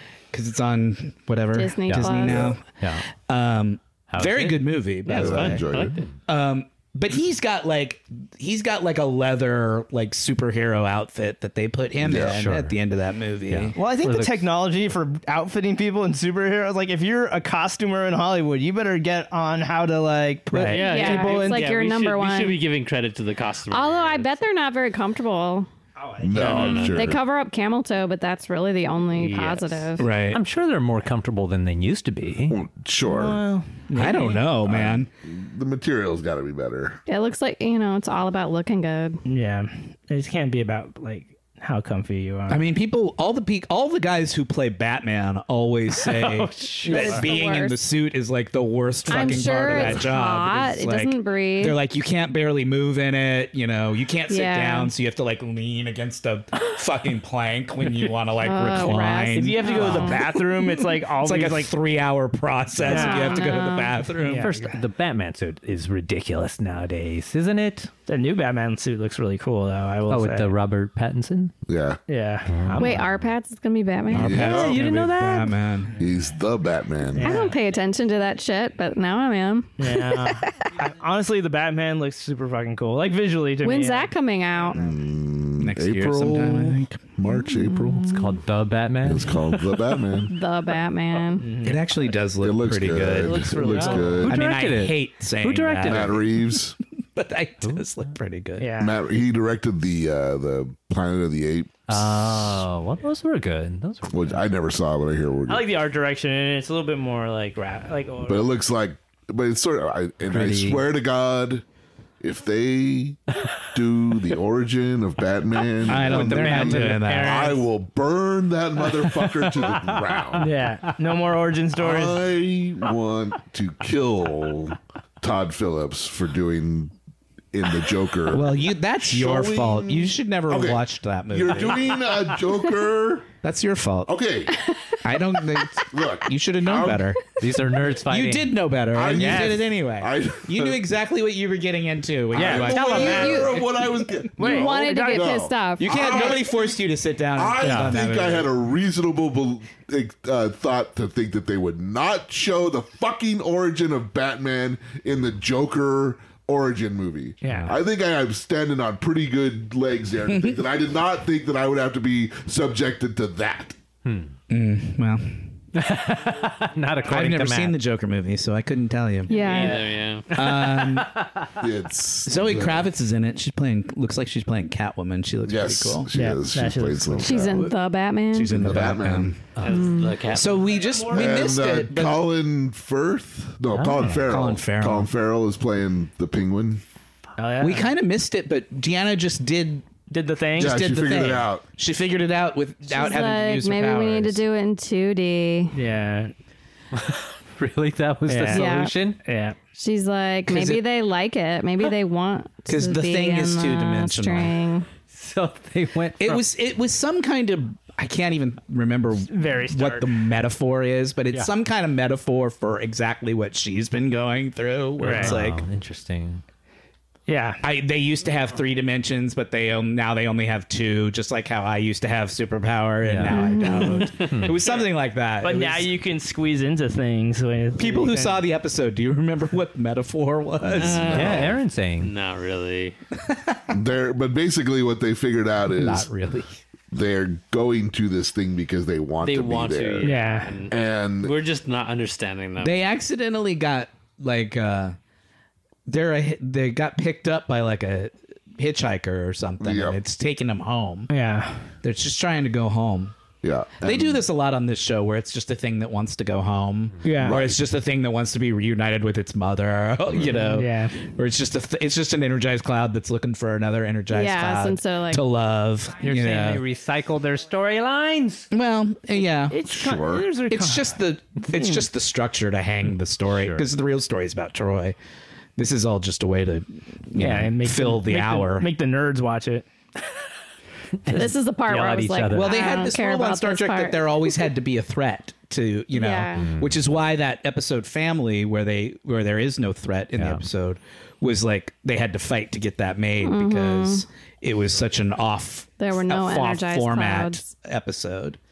Because it's on whatever Disney Plus. Disney now. Yeah. Um, How's very it? good movie. By the way. I enjoyed I it. liked it. but he's got like he's got like a leather like superhero outfit that they put him in sure. at the end of that movie. Well, I think Or the the- technology for outfitting people in superheroes, like if you're a costumer in Hollywood, you better get on how to like put Right. Yeah, Yeah, people it's in. like your we number should, We one. should be giving credit to the customer. Although here. I bet they're not very comfortable. No, I'm sure. They cover up camel toe, but that's really the only positive. Right. I'm sure they're more comfortable than they used to be. Oh, Sure. I don't know, man. the material's got to be better. It looks like you know it's all about looking good. yeah, it can't be about like how comfy you are. I mean, people, all the peak, all the guys who play Batman always Oh, say that being It's the in the worst. suit is like the worst I'm fucking sure part of that it's job. hot. It's It like- doesn't breathe. They're like, you can't barely move in it. You know, you can't sit Yeah. down, so you have to like lean against a fucking plank when you want to like Oh, rest. recline. If you have to go to the bathroom. It's like all It's like a three hour process if you have to go to the bathroom. Yeah. First, the Batman suit is ridiculous nowadays, isn't it? the new Batman suit looks really cool though. I will Oh, say. with the Robert Pattinson. Yeah. yeah. I'm- Wait, our Pats is gonna be Batman. Yeah. you didn't know that? Batman. He's the Batman. I don't pay attention to that shit, but now I am. yeah. I- honestly, the Batman looks super fucking cool. Like visually to When's me. that coming out? Next year April, sometime, I think. March, April. It's called, Mm. Called the Batman. the Batman. The Batman. It actually does look It looks pretty good. good. It looks, really good. good. I mean, I directed it? hate saying Who directed that, Matt Reeves. but I does look pretty good. Yeah. Matt, he directed the uh, the Planet of the Apes, Oh, well, those were good. Those were which I never saw, but I hear were I good. like the art direction, and it's a little bit more like rap, like oh, but it looks like, but it's sort of. I, and I Pretty. swear to God, if they do the origin of Batman, I don't think I'm doing that. I will burn that motherfucker to the ground. yeah. No more origin stories. Uh, I want to kill Todd Phillips for doing in the Joker. Well, you that's your Showing- fault. You should never have Okay. watched that movie. You're doing Oh. a Joker. that's your fault. Okay, I don't think look. you should have known I'll- better. These are nerds fighting. You did know better, and Yes. you did it anyway. I- you knew exactly what you were getting into. When Yeah, you watched tell it. him, aware You- of what I was getting. You wanted to get No. pissed off. You can't. I- nobody forced you to sit down. And I sit down think that I movie. had a reasonable bel- uh, thought to think that they would not show the fucking origin of Batman in the Joker origin movie. Yeah. I think I am standing on pretty good legs there. to think that I did not think that I would have to be subjected to that. Well, Not I've according never to Matt. seen the Joker movie, so I couldn't tell you. Yeah. Either, yeah. It's Zoe Kravitz is in it. She's playing. Looks like she's playing Catwoman. She looks yes, pretty cool. she Yeah, is. that She's she played looks some. She's in The Batman. She's in the Batman. Batman. Mm. the cat. So we just we missed and uh, it. But Colin Firth, no, Colin Farrell. Colin Farrell. Colin Farrell is playing the Penguin. Oh, yeah. we kind of missed it. But Deanna just did did the thing. Yeah, did she the figured thing. it out. She figured it out without She's having to like, use her maybe we need to powers. do it in 2D. Yeah. really, that was Yeah. the Yeah. solution. Yeah. She's like, 'Cause maybe it- they like it. Maybe they want 'Cause to the be thing in is the two-dimensional. string. So they went. It from- was it was some kind of I can't even remember very what stark. the metaphor is, but it's some kind of metaphor for exactly what she's been going through. Where it's Right. like Oh, interesting. Yeah. I they used to have three dimensions, but they um, now they only have two. Just like how I used to have superpower and Yeah. now I Hmm. don't. it was something like that. But It now was- you can squeeze into things with people who Okay. saw the episode, do you remember what metaphor was? Uh, Yeah, Aaron saying. Not really. There, but basically, what they figured out is Not really. they're going to this thing because they want They to be want there. to. Yeah. And We're just not understanding them. They accidentally got like uh they're a, they got picked up by like a hitchhiker or something Yeah. and it's taking them home. Yeah. They're just trying to go home. yeah, They do this a lot on this show where it's just a thing that wants to go home. Yeah. Or it's just a thing that wants to be reunited with its mother, you know. Mm-hmm. Yeah. Or it's just a th- it's just an energized cloud that's looking for another energized Yeah, cloud and so, like- to love. You're you saying know. they recycled their storylines. well, yeah. It's con- Sure. there's a It's con- just the it's just the structure to hang the story because the real story is about Troy. This is all just a way to you yeah, know, and make fill the them- make hour. make the nerds watch it. This is the part Yell where I at was each like, other. well, they I had don't this care rule on about Star this Trek that part. there always had to be a threat to you know, Yeah. Mm-hmm. Mm. which is why that episode family where they where there is no threat in the episode was like they had to fight to get that made because it was such an off Mm-hmm. There were no off energized format clouds. episode.